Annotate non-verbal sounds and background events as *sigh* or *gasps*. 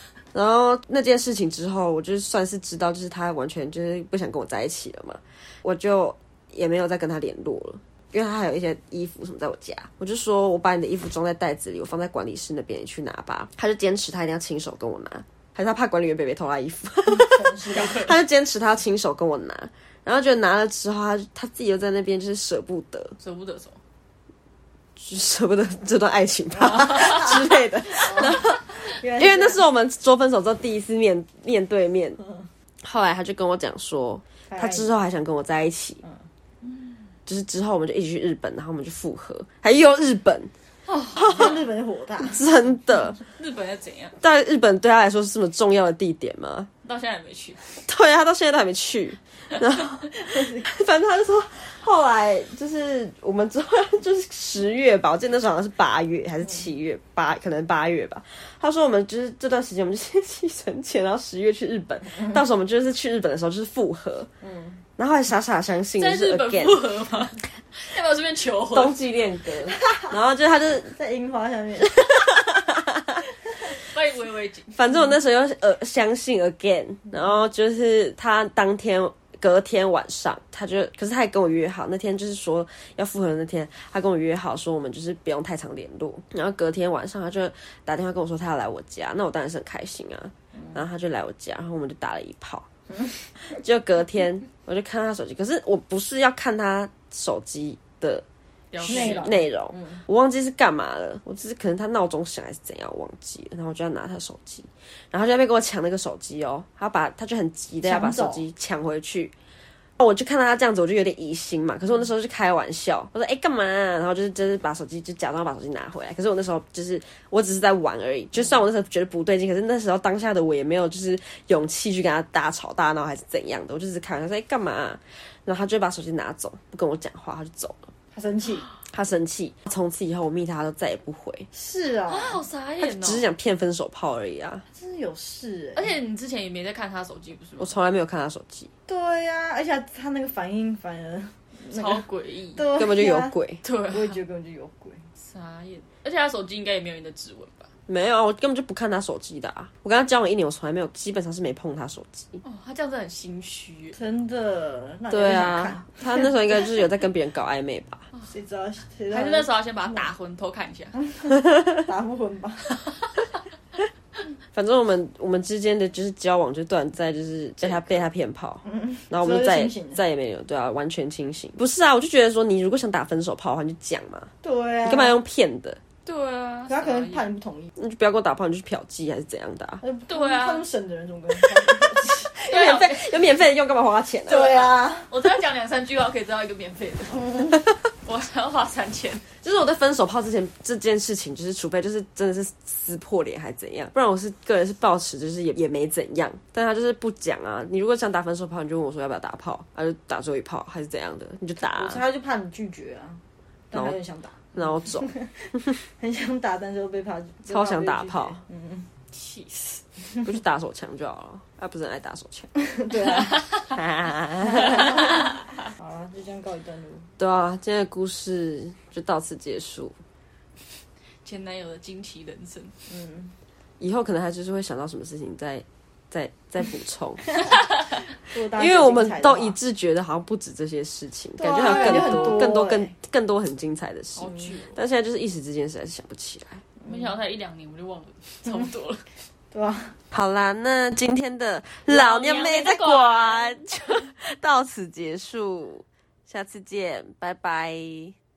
然后那件事情之后，我就算是知道，就是他完全就是不想跟我在一起了嘛，我就也没有再跟他联络了，因为他还有一些衣服什么在我家，我就说我把你的衣服装在袋子里，我放在管理室那边，你去拿吧。他就坚持他一定要亲手跟我拿，还是他怕管理员北北偷他衣服，他就坚持他要亲手跟我拿。然后就拿了之后，他就他自己又在那边就是舍不得，舍不得走。就是舍不得这段爱情吧之类的。因因为那是我们说分手之后第一次面面对面。后来他就跟我讲说，哎他之后还想跟我在一起，就是之后我们就一起去日本，然后我们就复合，还又日本，在日本就火大，真的，日本要怎样？但日本对他来说是这么重要的地点吗？到现在也没去。对啊，他到现在都还没去。然 *laughs* 后，反正他就说，后来就是我们之后就是十月吧，我记得那时候好像是八月还是七月，八可能八月吧。他说我们就是这段时间，我们就先去存钱，然后十月去日本，嗯到时候我们就是去日本的时候就是复合。嗯，然后还傻傻相信就在是日本 again 复合吗？要不要这边求冬婚？季恋歌，然后就是他就是在樱花 *laughs* 下面，把你围围紧。反正我那时候又呃相信 again，然后就是他当天隔天晚上，他就可是他也跟我约好，那天就是说要复合的那天，他跟我约好说我们就是不用太常联络，然后隔天晚上他就打电话跟我说他要来我家，那我当然是很开心啊，然后他就来我家，然后我们就打了一炮，就隔天我就看他手机，可是我不是要看他手机的聊内容内容，我忘记是干嘛了，我只是可能他闹钟响还是怎样，我忘记了，然后我就要拿他手机，然后他就在那边跟我抢那个手机哦，他把他就很急的要把抢走手机抢回去，哦我就看到他这样子，我就有点疑心嘛，可是我那时候是开玩笑，我说哎干、嘛啊、然后就是就是把手机就假装把手机拿回来，可是我那时候就是我只是在玩而已，就算我那时候觉得不对劲，可是那时候当下的我也没有就是勇气去跟他大吵大闹还是怎样的，我就只是开玩笑说哎干、嘛啊、然后他就把手机拿走，不跟我讲话，他就走了。他生气，他生气，从此以后我密他，他都再也不回， *gasps* 是啊，好傻眼哦！只是想骗分手炮而已啊！ *gasps* 真是有事而哎，且你之前也没在看他手机，不是我吗？从来没有看他手机，对呀，而且他那个反应反而超诡 *laughs* 异，对啊根本就有，鬼。对啊我也觉得根本就有鬼，傻眼。而且他手机应该也没有你的指纹吧？没有啊，我根本就不看他手机的啊！我跟他交往一年，我从来没有，基本上是没碰他手机。哦，他这样子很心虚耶。真的，哦那你对为什么啊看，，他那时候应该就是有在跟别人搞暧昧吧？谁知道谁知道还是那时候要先把他打昏，偷看一下。打不昏吧？ *laughs* 反正我们我们之间的就是交往就断在就是被他被他骗炮，然后我们就所再以就也清醒了再也没有对啊，完全清醒。不是啊，我就觉得说你如果想打分手炮的话，你就讲嘛，对啊，干嘛？啊用骗的？对啊，可他可能傻怕眼你不同意，那就不要跟我打炮，你就去嫖妓还是怎样的啊？呃对啊他们省的人怎么跟他们 *laughs* 在一起？有免费有免费的用，干嘛花钱啊？啊对啊，我只要讲两三句话可以得到一个免费的， *laughs* 我还要花三千。就是我在分手炮之前这件事情，就是除非就是真的是撕破脸还怎样，不然我是个人是抱持就是也也没怎样，但他就是不讲啊。你如果想打分手炮，你就问我说要不要打炮，他就打最后一炮还是怎样的，你就打、我啊， *laughs* 他就怕你拒绝啊，但他然后很想打，然后走。很想打，但是又被怕，超想打炮被拒绝，嗯，气死！不去打手枪就好了，他不是很爱打手枪。对啊，嗯好了，就这样告一段落。 *laughs* 对啊，今天的故事就到此结束。前男友的惊奇人生，嗯，以后可能还就是会想到什么事情再再再补充，因因为我们都一致觉得好像不止这些事情，对感啊觉还有感更觉很多、多更多、欸更更多很精彩的事好。久、哦但现在就是一时之间实在是想不起来。没想到才一两年我就忘了，差不多了。对啊，好啦，那今天的老娘没在管就到此结束，哦下次见，拜拜。